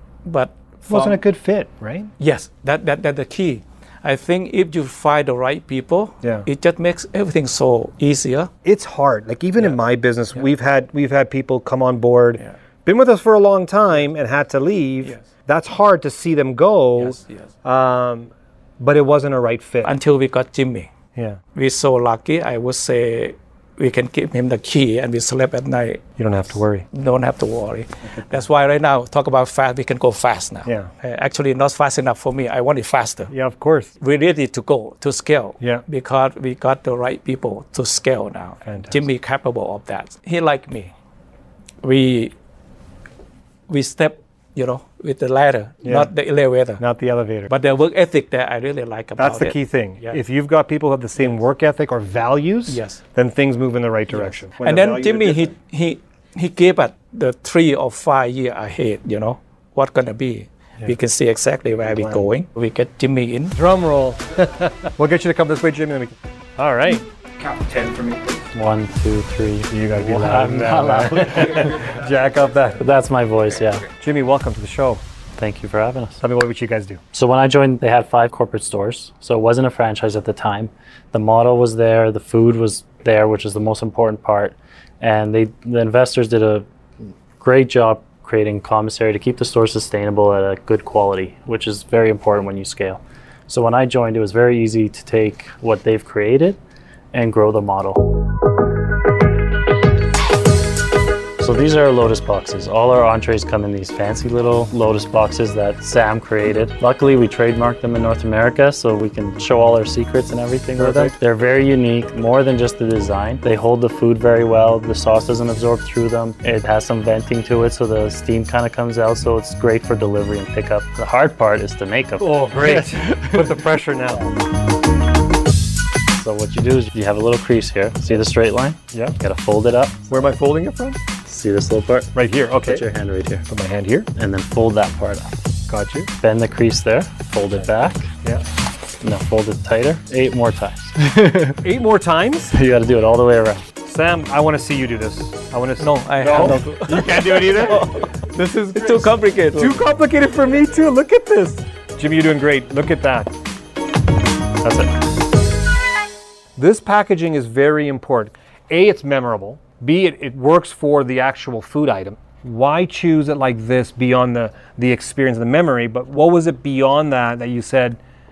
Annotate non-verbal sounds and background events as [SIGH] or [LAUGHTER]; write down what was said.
but it wasn't from- a good fit, right? yes, that that that the key. I think if you find the right people, Yeah. it just makes everything so easier. It's hard. Like even in my business, we've had we've had people come on board, been with us for a long time and had to leave. Yes. That's hard to see them go. Um, but it wasn't a right fit. Until we got Jimmy, yeah. we're so lucky. I would say we can give him the key and we sleep at night. You don't have to worry. Don't have to worry. That's why right now talk about fast. We can go fast now. Yeah. Uh, actually, not fast enough for me. I want it faster. Yeah, of course. We needed to go to scale. Yeah. Because we got the right people to scale now. Fantastic. Jimmy capable of that. He like me. We we step, you know, with the ladder, not the elevator. Not the elevator. But the work ethic that I really like about That's the it. key thing. Yeah. If you've got people who have the same work ethic or values, Yes. then things move in the right direction. When and the then value is Jimmy he different. he he gave us the three or five year ahead. You know what gonna be. We can see exactly where we're going. We get Jimmy in. Drum roll. [LAUGHS] we'll get you to come this way, Jimmy. and we can- All right. Count ten for me. One, two, three. You gotta be loud. I'm now, not loud. man. [LAUGHS] Jack up that. That's my voice, yeah. Jimmy, welcome to the show. Thank you for having us. Tell me what would you guys do? So when I joined, they had five corporate stores. So it wasn't a franchise at the time. The model was there, the food was there, which is the most important part. And they, the investors did a great job creating commissary to keep the store sustainable at a good quality, which is very important when you scale. So when I joined, it was very easy to take what they've created and grow the model. So these are our Lotus boxes. All our entrees come in these fancy little Lotus boxes that Sam created. Luckily, we trademarked them in North America, so we can show all our secrets and everything with them. Perfect. They're very unique, more than just the design. They hold the food very well. The sauce doesn't absorb through them. It has some venting to it, so the steam kind of comes out, so it's great for delivery and pickup. The hard part is to make them. Oh, great. [LAUGHS] Put the pressure now. So what you do is you have a little crease here. See the straight line? Yeah. You gotta fold it up. Where am I folding it from? See this little part? Right here. Okay. Put your hand right here. Put my hand here. And then fold that part up. Got you. Bend the crease there, fold it back, Yeah. and then fold it tighter. Eight more times. [LAUGHS] Eight more times. you gotta do it all the way around. Sam, I want to see you do this. I want to. No, I have no. clue. You can't do it either. This is Too complicated. too complicated for me too. Look at this. Jimmy, you're doing great. Look at that. That's it. This packaging is very important. A, it's memorable. B, it, it works for the actual food item. Why choose it like this beyond the, the experience and the memory? But what was it beyond that that you said,